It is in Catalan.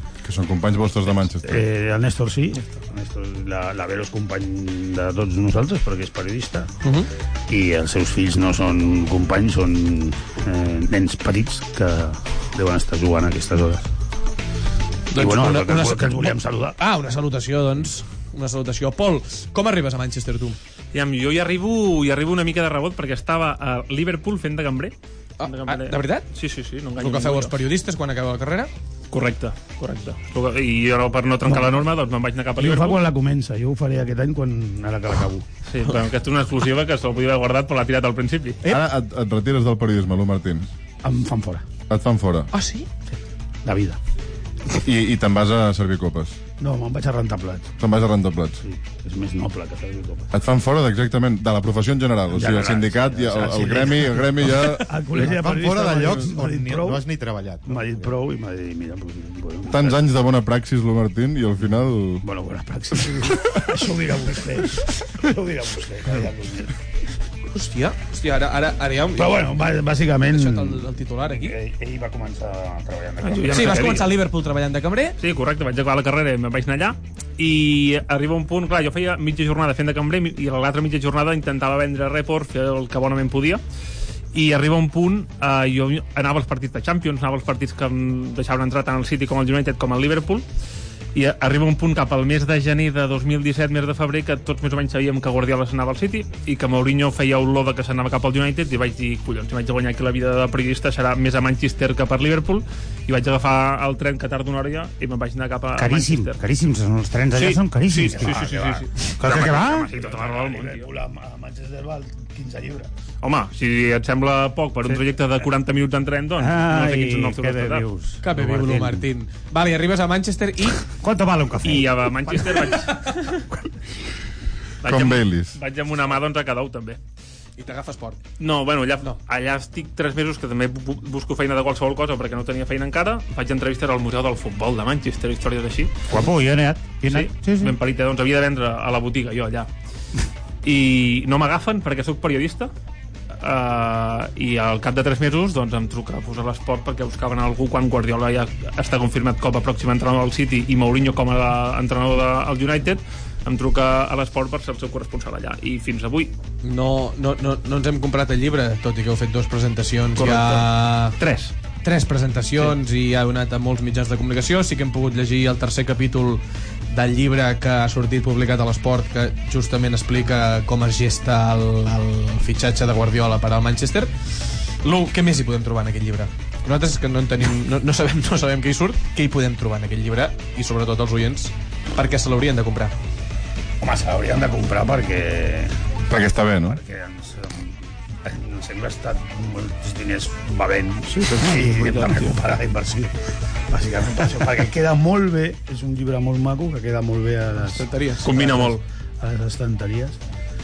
Que són companys vostres de Manchester. Eh, el Néstor sí. El Néstor, la, la Vero és company de tots nosaltres perquè és periodista uh -huh. i els seus fills no són companys, són eh, nens petits que deuen estar jugant a aquestes hores. I bueno, una, que, que ens volíem saludar. Ah, una salutació, doncs. Una salutació. Pol, com arribes a Manchester, tu? Aviam, jo hi arribo, hi arribo una mica de rebot perquè estava a Liverpool fent de cambrer. Ah, de, ah, de veritat? Sí, sí, sí. No El enganyo que feu ningú, els periodistes quan acaba la carrera? jo. Correcte, correcte. I jo, per no trencar la norma, doncs me'n vaig anar cap a Jo ho fa Liverpool. quan la comença, jo ho faré aquest any quan ara que l'acabo. Sí, però aquesta és una exclusiva que se'l podia haver guardat, però l'ha tirat al principi. Eh? Ara et, et retires del periodisme, Lu Martín. Em fan fora, Et fan fora. Ah, sí? de vida. I, i te'n vas a servir copes. No, me'n vaig a rentar plats. Te'n vas a rentar plats. Sí, és més noble que fer-ho tot. Et fan fora d'exactament de la professió en general. O sigui, el General, sindicat, Ah, sí, i el, el el sindicat. gremi, el gremi ja... El col·legi de Van fora de m'ha dit- llocs m'ha on dit ni- prou, no has ni treballat. M'ha dit prou i m'ha dit, mira... Doncs, bueno, Tants anys de bona praxis, Lu Martín, i al final... Bueno, bona praxis. Això ho dirà vostè. Això ho dirà vostè. Hòstia, hòstia, ara, ara, ara ja... Però bueno, bà- bàsicament... He deixat el, el titular aquí. Ah, Ell, ell va començar treballant de Jo Ah, ja no Sí, sé vas què dir. començar a Liverpool treballant de cambrer. Sí, correcte, vaig acabar la carrera i me'n vaig anar allà i arriba un punt, clar, jo feia mitja jornada fent de cambrer i a l'altra mitja jornada intentava vendre report, fer el que bonament podia i arriba un punt, eh, jo anava als partits de Champions, anava als partits que em deixaven entrar tant al City com al United com al Liverpool i a- arriba un punt cap al mes de gener de 2017, mes de febrer, que tots més o menys sabíem que Guardiola s'anava al City i que Mourinho feia olor de que s'anava cap al United i vaig dir, collons, si vaig a guanyar aquí la vida de periodista serà més a Manchester que per Liverpool i vaig agafar el tren que tarda una hora ja, i me'n vaig anar cap a a Caríssim, Manchester. caríssims. són Els trens allà Sí, són sí, caríssims. sí, tio. sí, sí, Ah, sí, sí. Que, que, que va? Sí, tota la raó del món, tio. A Manchester val 15 lliures. Home, si et sembla poc per un trajecte de 40 minuts en tren, doncs no sé quins són els teus Ai, que bé estàndards. vius. Que bé, viu, Lu Martín. Vale, i arribes a Manchester i... Quanto vale un cafè? I a Manchester vaig... vaig Com amb, Baileys. Vaig amb una mà, doncs, a cada un, també. I t'agafes port. No, bueno, allà, no. allà estic tres mesos que també bu- busco feina de qualsevol cosa perquè no tenia feina encara. Faig entrevistes al Museu del Futbol de Manchester, històries així. Guapo, jo he anat. Jo he Sí, anat. sí, sí. ben parit, eh? doncs havia de vendre a la botiga, jo, allà. I no m'agafen perquè sóc periodista uh, i al cap de tres mesos doncs, em truca a posar l'esport perquè buscaven algú quan Guardiola ja està confirmat com a pròxim entrenador del City i Mourinho com a entrenador del United em truca a l'esport per ser el seu corresponsal allà i fins avui, No, no, no, no ens hem comprat el llibre, tot i que heu fet dues presentacions. Correcte. Ja... tres tres presentacions sí. i ha anat a molts mitjans de comunicació. Sí que hem pogut llegir el tercer capítol del llibre que ha sortit publicat a l'Esport que justament explica com es gesta el, el fitxatge de Guardiola per al Manchester. Lu, què més hi podem trobar en aquest llibre? Nosaltres que no en tenim, no, no, sabem, no sabem què hi surt, què hi podem trobar en aquest llibre i sobretot els oients per què se l'haurien de comprar. Home, se l'haurien de comprar perquè... Perquè està bé, no? perquè ens, eh, ens hem gastat molts diners bevent sí, i hem de recuperar la inversió. Bàsicament per això, perquè queda molt bé, és un llibre molt maco que queda molt bé a les, Estanteries. combina molt a les estanteries.